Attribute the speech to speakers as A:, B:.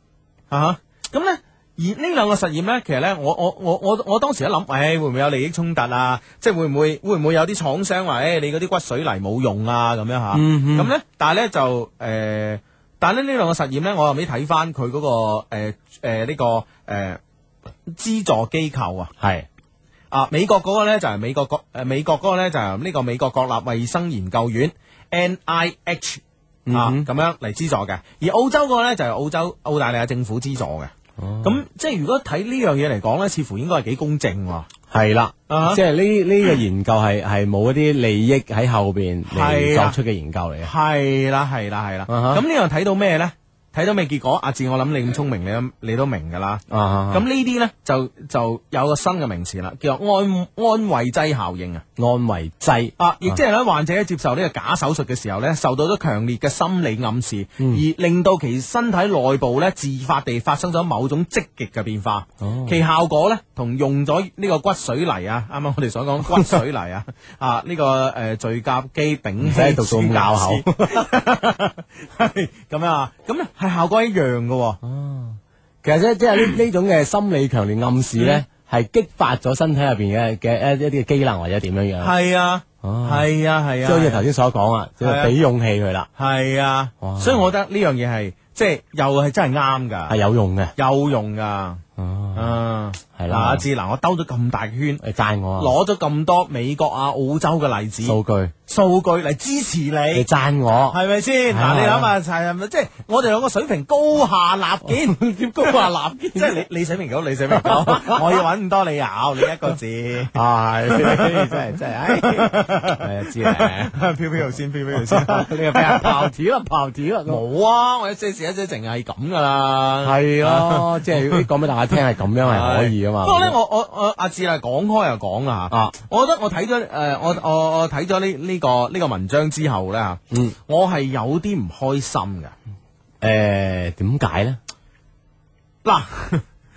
A: 啊哈，咁呢，而呢兩個實驗呢，其實呢，我我我我我當時一諗，誒、會唔會有利益衝突啊？即係會唔會會唔會有啲廠商話，誒、你嗰啲骨水泥冇用啊咁樣嚇？咁、
B: 嗯哼
A: 呢，但係呢，就誒、呃但係呢呢兩個實驗呢，我後尾睇翻佢嗰個誒誒呢個誒、呃、資助機構啊。
B: 系
A: 啊，美國嗰個咧就係、美國國誒、呃美國嗰個咧就係、呢個美國國立衛生研究院 NIH 啊
B: 嗯哼
A: 咁樣嚟資助嘅，而澳洲嗰個咧就係、澳洲澳大利亞政府資助嘅。
B: 哦
A: 咁、即係如果睇呢樣嘢嚟講咧，似乎應該係幾公正喎。
B: 系啦
A: 啊哈，
B: 即系呢呢个研究系系冇一啲利益喺后边
A: 係啊
B: 嚟作出嘅研究嚟嘅，
A: 係啦，係啦，係啦。
B: 啊哈
A: 咁呢樣睇到咩咧？睇到咩結果？阿志，我諗你咁聰明，你都你都明㗎啦。
B: 啊
A: 咁呢啲咧就就有個新嘅名詞啦，叫做安安慰劑效應啊。
B: 安慰剂
A: 啊，亦即係咧，患者接受呢個假手術嘅時候咧，受到咗強烈嘅心理暗示，而令到其身體內部咧自發地發生咗某種積極嘅變化。
B: 哦
A: 其效果咧，同用咗呢個骨水泥啊， 啱啱我哋所 講骨水泥啊，啊呢、個誒聚甲基丙
B: 唔
A: 烯
B: 使讀到咁咬口
A: 酸甲酯，係咁樣啊，咁咧係效果一樣嘅喎、
B: 哦其實即即係 呢呢種嘅心理強烈暗示咧，係激發咗身體入邊嘅呃嘅一一啲嘅機能或者點樣樣，
A: 係啊，
B: 哦
A: 係啊，係
B: 即
A: 啊，
B: 係好似頭先所講啊，即
A: 係啊
B: 係俾勇氣佢啦，
A: 係啊，
B: 哇
A: 所以我覺得呢樣嘢係即係又係真係啱
B: 係
A: 㗎，
B: 有用嘅。
A: 有用㗎。
B: 哦，
A: 啊，
B: 係
A: 嗱，
B: 啦
A: 阿志，嗱，我兜咗咁大圈，
B: 你讚我啊，
A: 攞咗咁多美國啊、澳洲嘅例子、
B: 數據，
A: 數據嚟支持
B: 你
A: 你，
B: 讚我，
A: 係咪先？嗱，
B: 係啊
A: 你諗下，係咪即係我哋兩個水平高下立 見，點高下立見？即係你你水平高，你水平高，我要揾咁多理由，你一個字。
B: 啊係 真係真係，唉係啊知啊，
A: 飄飄先，飄飄先。
B: 你又俾人啊刨條啦，刨條啦，
A: 冇啊！我一些事一些情係咁噶啦，
B: 係咯，啊即係講俾大家聽係咁樣係可以啊噶嘛。
A: 不過咧，我我我阿志啊，講開又講啦嚇
B: 啊，
A: 我覺得我睇咗誒，我我我睇咗呢呢個呢個文章之後咧嚇，
B: 嗯，
A: 我係有啲唔開心嘅。
B: 誒點解咧？
A: 嗱，